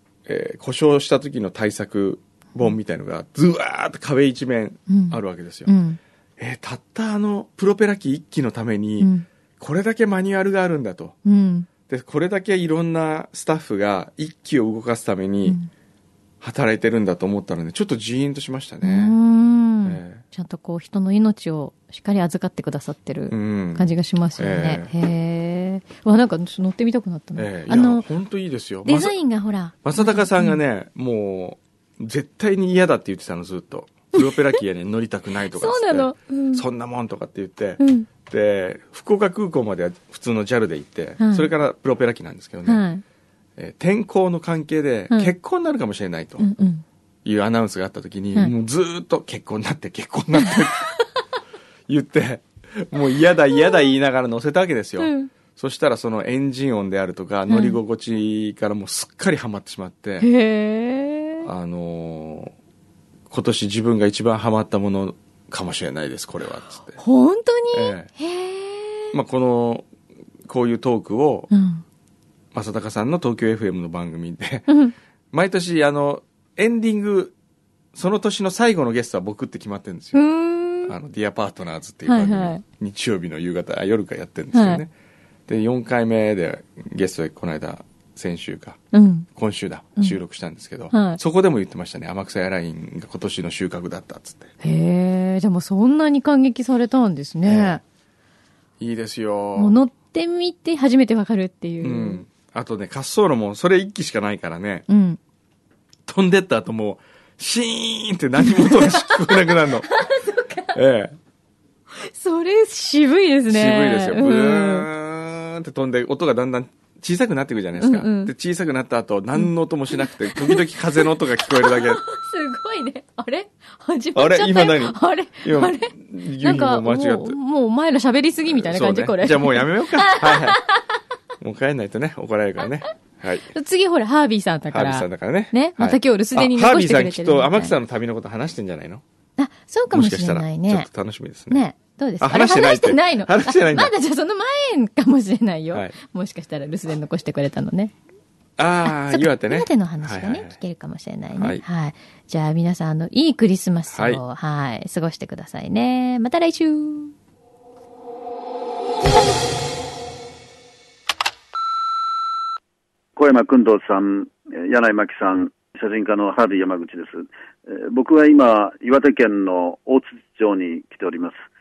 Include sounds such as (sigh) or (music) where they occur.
えー故障した時の対策本みたいのがずわーっと壁一面あるわけですよ、うん。えーたったあのプロペラ機1機のために、うん。これだけマニュアルがあるんだとうん。でこれだけいろんなスタッフが1機を動かすためうにん働いてるんだと思ったのでちょっとジーンとしましたうね、んええちゃんとこう人の命をしっかり預かってくださってうるん感じがしますよね。へえ。わ、なんかちょっと乗ってみたくなったな。ええあいやの、本当いいですよデザインがほら、正隆さんがね、もう絶対に嫌だって言ってたのずっとプロペラ機やね乗りたくないとかっつって (laughs) そうなのうんそんなもんとかって言って、うん。で福岡空港までは普通の JAL で行って、はいそれからプロペラ機なんですけどね、はい。えー天候の関係ではい結婚になるかもしれないとうんうん。いうアナウンスがあった時に、はいもうずーっと結婚になって結婚になって言ってもう嫌だ嫌だ言いながら乗せたわけですよ、うんそしたらそのエンジン音であるとか乗り心地からもうすっかりハマってしまって、へえ。あのー今年自分が一番ハマったものかもしれないです、これは、つって。本当にえへえ。えまあ、この、こういうトークを、うん。正隆さんの東京 FM の番組で、うん。毎年、あの、エンディング、その年の最後のゲストは僕って決まってるんですうよ。ーん。あの、ディアパートナーズっていう番組、はいはい日曜日の夕方、あ夜かやってるんですよね。はいで、4回目でゲストでこの間、先週か、うん。今週だ、ん収録したんですけど、はいそこでも言ってましたね、天草エアラインが今年の収穫だったっつって。へえ。じゃあもうそんなに感激されたんですね。いいですよ。もう乗ってみて初めてわかるっていうう。ん。あとね、滑走路もそれ一機しかないからね、うん。飛んでった後もう、シーンって何も音が聞こえなくなる (laughs) の。ええ。それ渋いです渋いね。ですよ。ブうんーンって飛んで、音がだんだん小さくなっていくじゃないですか。うんうんで、小さくなった後、何の音もしなくて、時々風の音が聞こえる (laughs) だけ。すごいね。あれ始まっちゃったよあれ今何あれあれユなニんもか、間違って。もう、もうお前ら喋りすぎみたいな感そじ、うねこれ。じゃあもうやめよう (laughs) か。はいはい。もう帰んないとね、怒られるからね。はい。次ほら、ハービーさんだハかービら。ーさんだからね。ねまた今日留守電にあ残してくれてるみたいハービーさんきっと天草の旅のこと話してんじゃないのあ、そうかもしれもしかないしたらねちょっ。と楽しみですね。ね。どうですかあ話してあないれ話してないの。話してないんだあまだじゃあその前かもしれないよはい。もしかしたら留守電残してくれたのね。ああ、そっか岩手ね。岩手の話がね、はいはいはい聞けるかもしれないはいね。はい。じゃあ皆さん、あの、いいクリスマスを、ははいい、過ごしてくださいね。また来週小山君堂さん、えー柳井真紀さん、写真家のハービー山口です。えー僕は今、岩手県の大槌町に来ております。